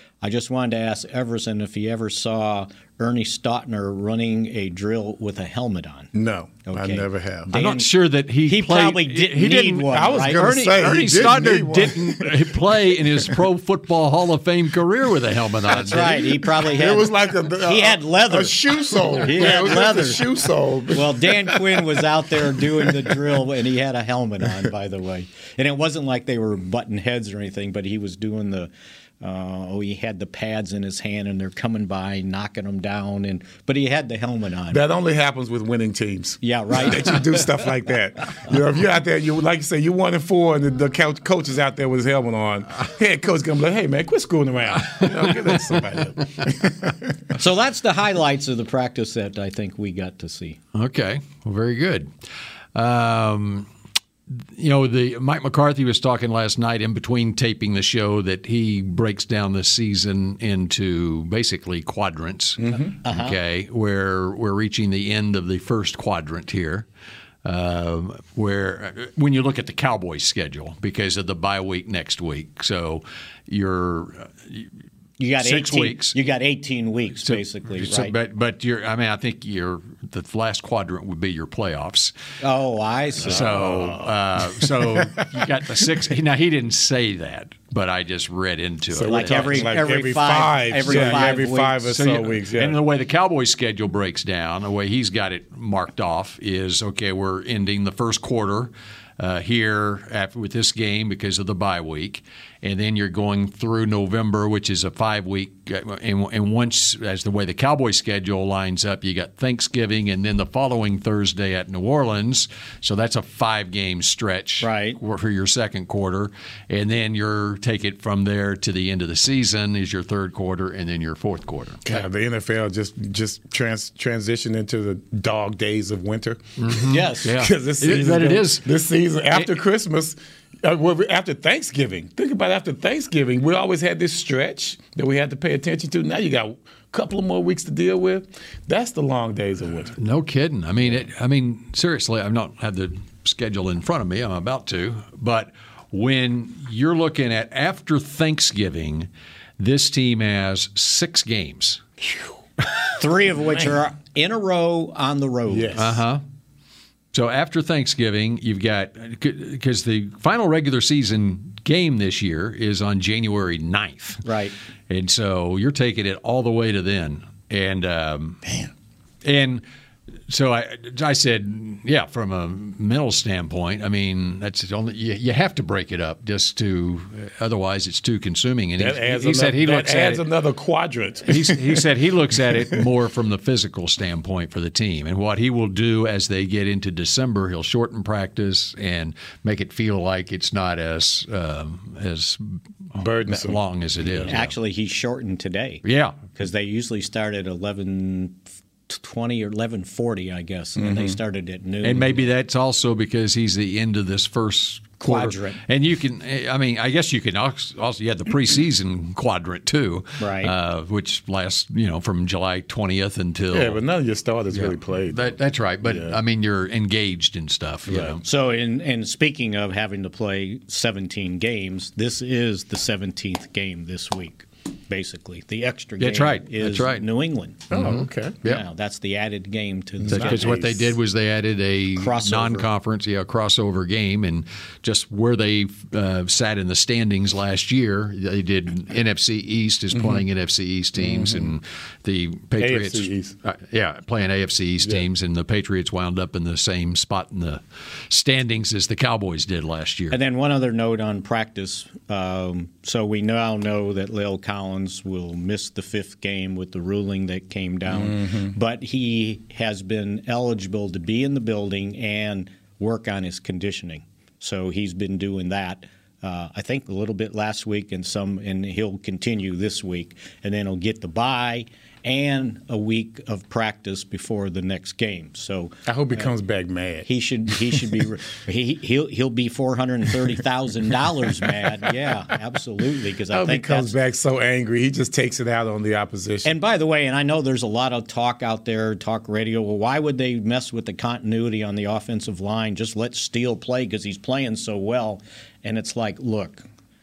I just wanted to ask Everson if he ever saw Ernie Stotner running a drill with a helmet on. no, I Okay. never have. I'm Dan- not sure that he he played- probably didn't he need one, I was right? gonna Ernie, say he Ernie didn't need Stodner one. didn't play in his Pro Football Hall of Fame career with a helmet on. That's right. He probably had. it was like a, a He had leather. a shoe sole. He Yeah, had it was just leather. a shoe sole. well, Dan Quinn was out there doing the drill, and he had a helmet on, by the way. And it wasn't like they were button heads or anything, but he was doing the Uh, oh, he had the pads in his hand, and they're coming by, knocking him down, and but he had the helmet on. That only happens with winning teams. Yeah, right. that you do stuff like that. You know, if you're out there, you like you say, you're one and four, and the, the coach, coach is out there with his helmet on. Head coach gonna be like, "Hey man, quit screwing around. You know, get that somebody up. so that's the highlights of the practice that I think we got to see. Okay, well, very good. Um, you know, the Mike McCarthy was talking last night in between taping the show that he breaks down the season into basically quadrants. Mm-hmm. Uh-huh. Okay, where we're reaching the end of the first quadrant here. Um, where when you look at the Cowboys' schedule because of the bye week next week, so you're You got Six 18, weeks. You got 18 weeks, So- basically, so- right? But but you're, I mean, I think your the last quadrant would be your playoffs. oh, I see. So uh, so you got the six. Now he didn't say that, but I just read into it. Like We're every- talking every five- every yeah, five every five or weeks. so, you- weeks. Yeah. And the way the Cowboys schedule breaks down, the way he's got it marked off is okay, we're ending the first quarter uh, here after, with this game because of the bye week. And then you're going through November, which is a five week. uh, And, and once, as the way the Cowboys schedule lines up, you got Thanksgiving and then the following Thursday at New Orleans. So that's a five game stretch Right. for your second quarter, and then your take it from there to the end of the season is your third quarter, and then your fourth quarter. God, the NFL just just trans, transitioned into the dog days of winter. yes. Yeah. Because this It- season, that it is. This season after Christmas, uh, well, after Thanksgiving. Think about after Thanksgiving. We always had this stretch that we had to pay attention to. Now you got a couple of more weeks to deal with. That's the long days of winter. No kidding. I mean, it, I mean, seriously, I've not had the schedule in front of me. I'm about to, but when you're looking at after Thanksgiving, this team has six games. Three of which are in a row on the road. Yes. Uh-huh. So after Thanksgiving, you've got because the final regular season game this year is on January 9th. Right. And so you're taking it all the way to then. And um, and so I I said, yeah, from a mental standpoint, I mean, that's the only you, you have to break it up just to otherwise it's too consuming. And he, That adds he said another- he that looks at adds it another quadrant. he, he said he looks at it more from the physical standpoint for the team and what he will do as they get into December. He'll shorten practice and make it feel like it's not as um, as Burdensome. long as it is. Actually, he shortened today. yeah. Because they usually start at 11.20 or 11.40, I guess, and they started at noon. Mm-hmm. And maybe that's also because he's the end of this first quarter. Quadrant. And you can, I mean, I guess you can als- also, you had the preseason quadrant too, Right. Uh, which lasts, you know, from July 20th until. Yeah, but none of your starters really played. that, that's right. But I mean, you're engaged in stuff, you know. So, in and speaking of having to play 17 games, this is the 17th game this week, basically. The extra game That's right. is That's right. New England. oh, okay. Yep. Now, that's the added game to the Because schedule. what they did was they added a Crossover. non-conference, yeah, crossover game, and just where they uh, sat in the standings last year, they did NFC East is playing NFC East teams, and the Patriots, East. Uh, yeah, playing AFC East teams, and the Patriots wound up in the same spot in the standings as the Cowboys did last year. And then one other note on practice. Um, so we now know that Lil Collins will miss the fifth game with the ruling that came down, but he has been eligible to be in the building and work on his conditioning. So he's been doing that. Uh, I think a little bit last week, and some, and he'll continue this week, and then he'll get the bye and a week of practice before the next game. So I hope he comes back mad. he should he should be he he'll he'll be four hundred and thirty thousand dollars mad. Yeah, absolutely. Because I I hope Oh, he think comes that's, back so angry. He just takes it out on the opposition. And by the way, and I know there's a lot of talk out there, talk radio. Well, why would they mess with the continuity on the offensive line? Just let Steele play because he's playing so well. And it's like, look,